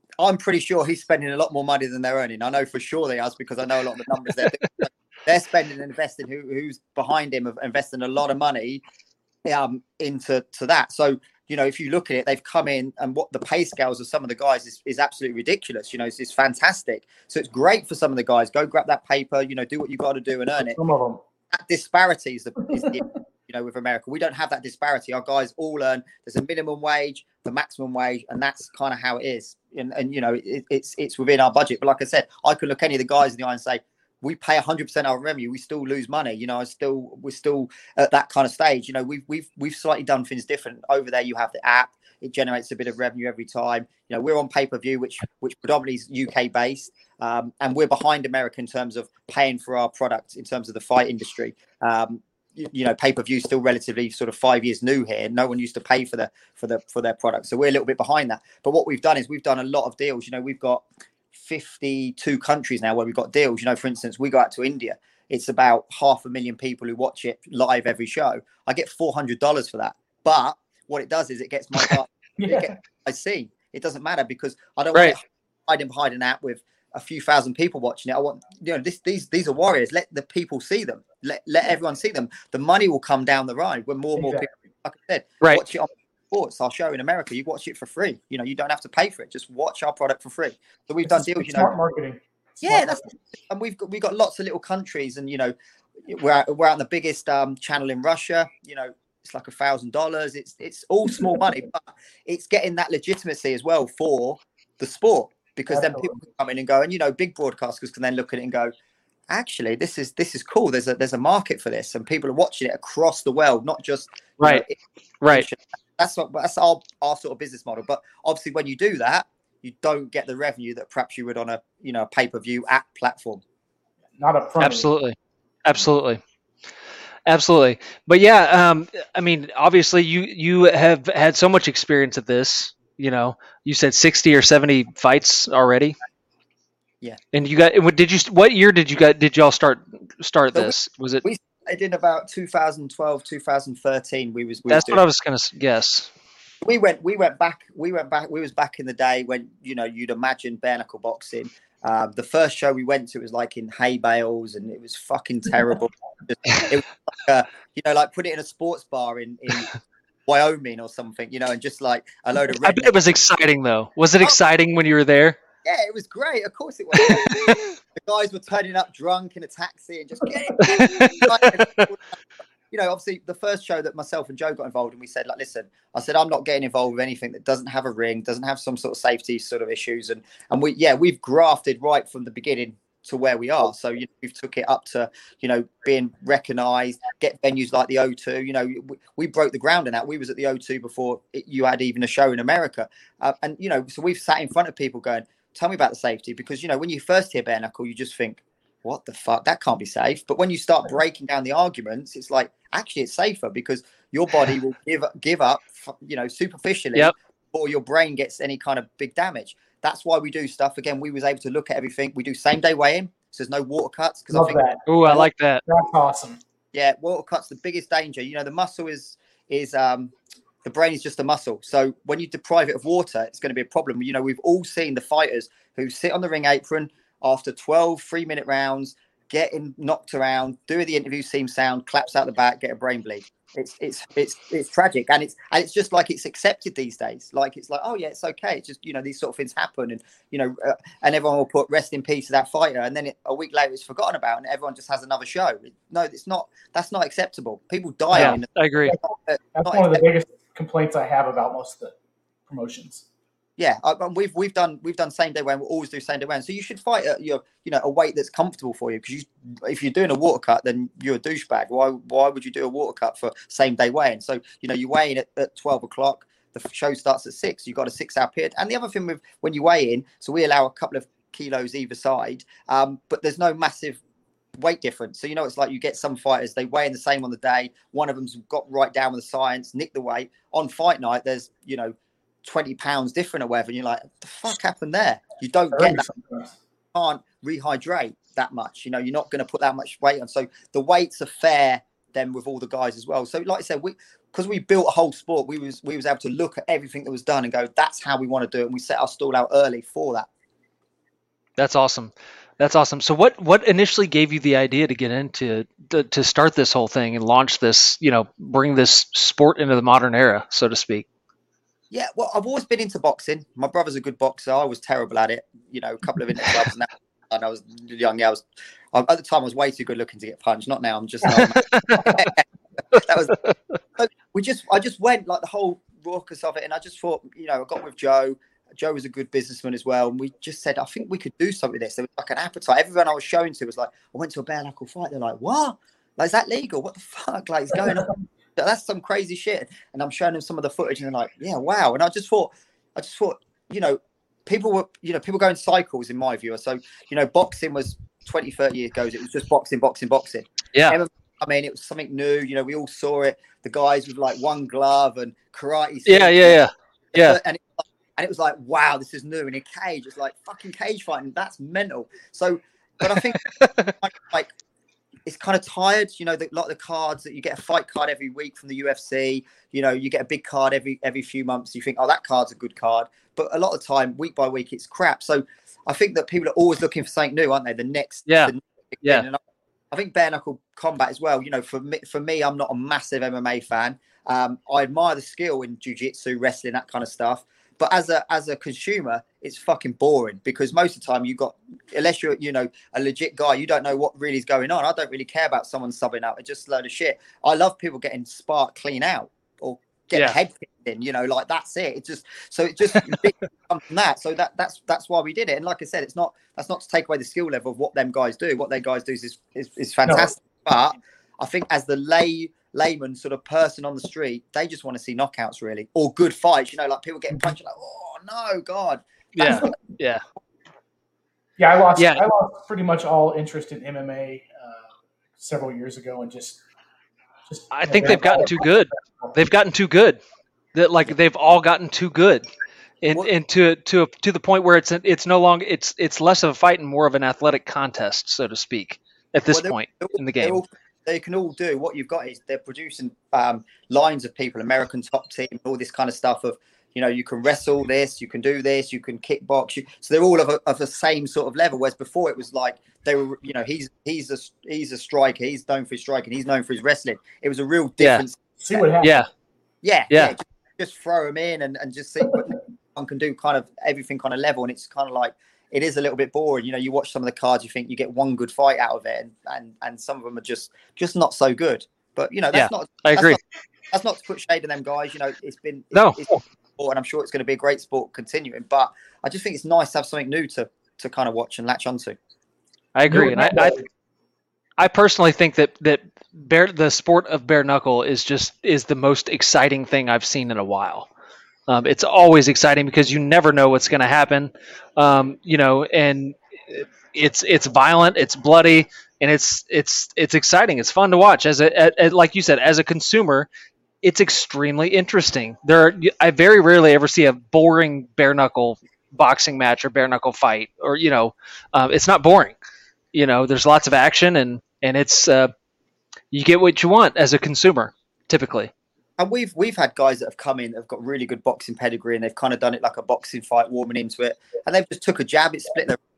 I'm pretty sure he's spending a lot more money than they're earning. I know for sure they are because I know a lot of the numbers they're they're spending and investing. Who, who's behind him of investing a lot of money um, into to that. So you know, if you look at it, they've come in and what the pay scales of some of the guys is, is absolutely ridiculous. You know, it's, it's fantastic. So it's great for some of the guys. Go grab that paper. You know, do what you got to do and earn it. Some of them. That disparity is the, is the you know, with America. We don't have that disparity. Our guys all earn. There's a minimum wage, the maximum wage, and that's kind of how it is. And, and you know, it, it's it's within our budget. But like I said, I could look any of the guys in the eye and say, we pay 100% of our revenue. We still lose money. You know, I still we're still at that kind of stage. You know, we've we've we've slightly done things different. Over there, you have the app. It generates a bit of revenue every time. You know, we're on pay per view, which which predominantly is UK based, um, and we're behind America in terms of paying for our product in terms of the fight industry. Um, you know pay per view still relatively sort of five years new here. No one used to pay for the for the for their product, so we're a little bit behind that. But what we've done is we've done a lot of deals. You know, we've got 52 countries now where we've got deals. You know, for instance, we go out to India. It's about half a million people who watch it live every show. I get four hundred dollars for that. But what it does is it gets my yeah. Gets, I see. It doesn't matter because I don't right. want to hide behind an app with a few thousand people watching it. I want you know this these these are warriors. Let the people see them. Let let everyone see them. The money will come down the ride when more and more exactly. people, like I said, right. watch it on sports. Our show in America, you watch it for free. You know, you don't have to pay for it. Just watch our product for free. So we've it's done deals. You know, smart marketing. yeah, that's and we've got we've got lots of little countries, and you know, we're we're on the biggest um, channel in Russia. You know, it's like a thousand dollars. It's it's all small money, but it's getting that legitimacy as well for the sport because then people come in and go, and you know, big broadcasters can then look at it and go, actually, this is this is cool. There's a there's a market for this, and people are watching it across the world, not just right, know, right. That's what that's our our sort of business model. But obviously, when you do that, you don't get the revenue that perhaps you would on a you know a pay per view app platform. Not up front. Absolutely, absolutely, absolutely. But yeah, um, I mean, obviously, you you have had so much experience at this. You know, you said sixty or seventy fights already. Yeah. And you got? what Did you? What year did you got? Did y'all start start So we- this? Was it? we I did about 2012, 2013. We was we That's doing- what I was gonna guess. we went we went back we went back we was back in the day when you know you'd imagine bare knuckle boxing um, the first show we went to was like in hay bales and it was fucking terrible it was like a, you know like put it in a sports bar in, in wyoming or something you know and just like a load of I bet it was exciting though. Was it Oh. exciting when you were there? Yeah it was great of course it was the guys were turning up drunk in a taxi and just getting you know, obviously the first show that myself and Joe got involved in, we said, like, listen, I said, I'm not getting involved with anything that doesn't have a ring, doesn't have some sort of safety sort of issues. And and we yeah, we've grafted right from the beginning to where we are. So you know, we've took it up to, you know, being recognized, get venues like the O2. You know, we, we broke the ground in that. We was at the O2 before it, you had even a show in America. Uh, and you know, so we've sat in front of people going, tell me about the safety because you know, when you first hear bare knuckle, you just think, what the fuck that can't be safe but when you start breaking down the arguments it's like actually it's safer because your body will give give up you know superficially Yep. before your brain gets any kind of big damage that's why we do stuff again we was able to look at everything we do same day weigh-in so there's no water cuts because i Love think that. Oh, I like that. That's awesome. yeah water cuts the biggest danger you know the muscle is is um the brain is just a muscle. So when you deprive it of water it's going to be a problem. You know we've all seen the fighters who sit on the ring apron after 12 three minute rounds getting knocked around doing the interview seam sound claps out the back get a brain bleed. It's it's it's it's tragic. And it's and it's just like it's accepted these days. Like it's like oh yeah it's okay. It's just you know these sort of things happen and you know uh, and everyone will put rest in peace to that fighter. And then it, a week later it's forgotten about and everyone just has another show. No it's not that's not acceptable. People die Yeah, in I agree. That's Not one of the biggest complaints I have about most of the promotions. yeah and we've we've done we've done same day when we always do same day when so you should fight at your you know a weight that's comfortable for you because you if you're doing a water cut then you're a douchebag. Why why would you do a water cut for same day weighing so you know you weigh in at, at 12 o'clock the show starts at six you've got a six hour period. And the other thing with when you weigh in so we allow a couple of kilos either side um but there's no massive weight difference so you know it's like you get some fighters they weigh in the same on the day one of them's got right down with the science nick the weight on fight night there's you know 20 pounds different or whatever and you're like the fuck happened there you don't get that sometimes. can't rehydrate that much. You know, you're not going to put that much weight on. So the weights are fair then with all the guys as well. So like I said, we because we built a whole sport, we was we was able to look at everything that was done and go, that's how we want to do it. And we set our stall out early for that. That's awesome. That's awesome. So what what initially gave you the idea to get into to, to start this whole thing and launch this, you know, bring this sport into the modern era, so to speak? Yeah, well, I've always been into boxing. My brother's a good boxer. I was terrible at it. You know, a couple of inter clubs now. And I was young. Yeah, I was I, at the time. I was way too good looking to get punched. Not now. I'm just. Oh, an that was. we just. I just went like the whole raucous of it, and I just thought, you know, I got with Joe. Joe was a good businessman as well, and we just said, I think we could do something with this. There was like an appetite. Everyone I was showing to was like, I went to a bare knuckle fight. They're like, what? Like, is that legal? What the fuck? Like, is going on? That's some crazy shit. And I'm showing them some of the footage, and they're like, yeah, wow. And I just thought, I just thought, you know, people were, you know, people go in cycles in my view. So, you know, boxing was 20, 30 years ago. It was just boxing, boxing, boxing. Yeah. I mean, it was something new. You know, we all saw it. The guys with like one glove and karate. Yeah, yeah, yeah. Yeah. And it, and it was like, wow, this is new. In a cage, it's like fucking cage fighting. That's mental. So, but I think like, it's kind of tired. You know, the, lot of the cards that you get a fight card every week from the UFC. You know, you get a big card every every few months. You think, oh, that card's a good card. But a lot of the time, week by week, it's crap. So I think that people are always looking for something new, aren't they? The next, Yeah. the next Yeah. And I, I think bare knuckle combat as well. You know, for me, for me, I'm not a massive MMA fan. Um, I admire the skill in jujitsu, wrestling, that kind of stuff. But as a as a consumer, it's fucking boring because most of the time you got unless you're you know a legit guy, you don't know what really is going on. I don't really care about someone subbing out. It's just a load of shit. I love people getting spark clean out or get Yeah. head in. You know, like that's it. It just so it just comes from that. So that that's that's why we did it. And like I said, it's not that's not to take away the skill level of what them guys do. What their guys do is is, is fantastic. But I think as the lay layman sort of person on the street, they just want to see knockouts really or good fights. You know, like people getting punched like, oh no, God. Yeah, yeah, yeah. I lost. Yeah. I lost pretty much all interest in MMA uh, several years ago, and just. just I think they've gotten too good. They've gotten too good. That like they've all gotten too good, and and to to to the point where it's it's no longer it's it's less of a fight and more of an athletic contest, so to speak, at this Well, point they're- in the they're game. all- they can all do what you've got is they're producing um, lines of people, American top team, all this kind of stuff of you know you can wrestle this, you can do this, you can kickbox. You, so they're all of a, of the same sort of level. Whereas before it was like they were, you know, he's he's a he's a striker, he's known for his striking, he's known for his wrestling. It was a real Yeah. difference. See what happens. Yeah, Yeah, Yeah. just, just throw him in and, and just see what one can do kind of everything kind of level. And it's kind of like it is a little bit boring. You know, you watch some of the cards, you think you get one good fight out of it, and and, and some of them are just just not so good. But you know, that's not I that's agree. Not, that's not to put shade on them guys. You know, it's been it's, No. it's sport, and I'm sure it's going to be a great sport continuing. But I just think it's nice to have something new to to kind of watch and latch onto. I agree, and I, I I personally think that that bare the sport of bare knuckle is just is the most exciting thing I've seen in a while. Um, it's always exciting because you never know what's going to happen, um, you know, and it's it's violent, it's bloody, and it's it's it's exciting. It's fun to watch as a, like you said as a consumer. It's extremely interesting. There, are, I very rarely ever see a boring bare knuckle boxing match or bare knuckle fight, or you know, um, it's not boring you know there's lots of action and and it's uh, you get what you want as a consumer typically And we've we've had guys that have come in that have got really good boxing pedigree and they've kind of done it like a boxing fight, warming into it, and they've just took a jab, it split their,